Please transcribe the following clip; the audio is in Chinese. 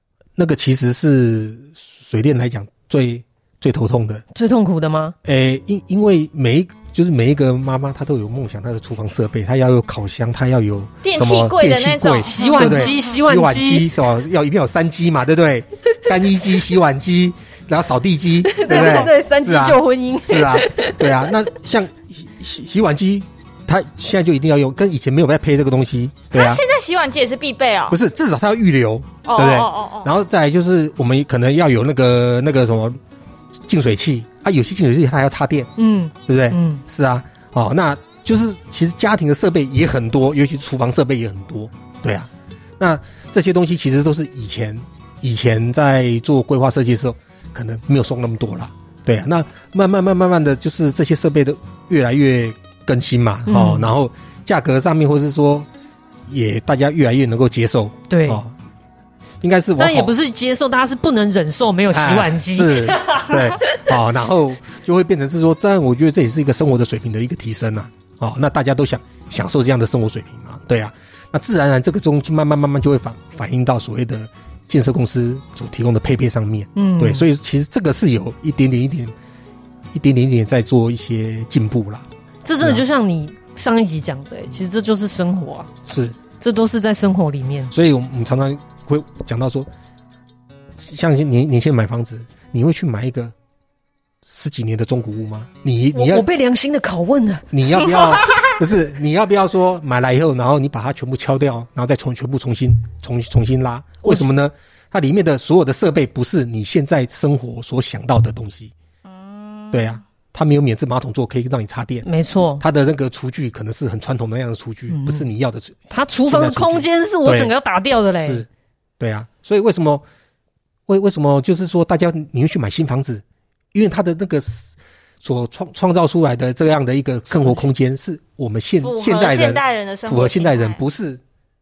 那个其实是水电来讲最最头痛的。最痛苦的吗？诶、因因为每一就是每一个妈妈她都有梦想，她的厨房设备，她要有烤箱，她要有电什器么柜的那电器柜种洗碗对不机、对洗碗碗机，机是吧？要一定要有三机嘛，对不对？干衣机、洗碗机，然后扫地机，对不对？三级是啊救婚姻，是啊，对啊，那像洗洗洗碗机，它现在就一定要用，跟以前没有在配这个东西，对他啊，现在洗碗机也是必备哦不。是，至少它要预留，哦对不对哦哦然后再来就是我们可能要有那个那个什么净水器啊，有些净水器它还要插电，嗯对不对？嗯，是啊，哦，那就是其实家庭的设备也很多，尤其是厨房设备也很多，对啊，那这些东西其实都是以前以前在做规划设计的时候，可能没有送那么多啦，对啊，那慢慢慢慢慢的就是这些设备的越来越更新嘛，哦，嗯然后价格上面或是说也大家越来越能够接受，对。哦，应该是往好但也不是接受，大家是不能忍受没有洗碗哎机。是，对，哦，然后就会变成是说，但我觉得这也是一个生活的水平的一个提升呐、哦，那大家都想享受这样的生活水平嘛，对啊，那自然而然这个东西慢慢慢慢就会反反映到所谓的建设公司所提供的配备上面，嗯对，所以其实这个是有一点点一点一点点一点在做一些进步啦，这真的就像你上一集讲的、欸，其实这就是生活啊，是这都是在生活里面。所以我们常常会讲到说，像一些年年轻人买房子，你会去买一个十几年的中古屋吗？你我你我要被良心的拷问了，你要 不要？不是你要不要说买来以后，然后你把它全部敲掉，然后再重全部重新重重新拉？为什么呢？它里面的所有的设备不是你现在生活所想到的东西。哦对啊，它没有免治马桶座可以让你插电，没错，它的那个厨具可能是很传统那样的厨具，嗯不是你要的厨他厨房的空间是我整个要打掉的嘞是，，对啊，所以为什么为为什么就是说大家你会去买新房子，因为它的那个 s- 所创创造出来的这样的一个生活空间，是我们现符合现在人现代人的生活，符合现代人，不是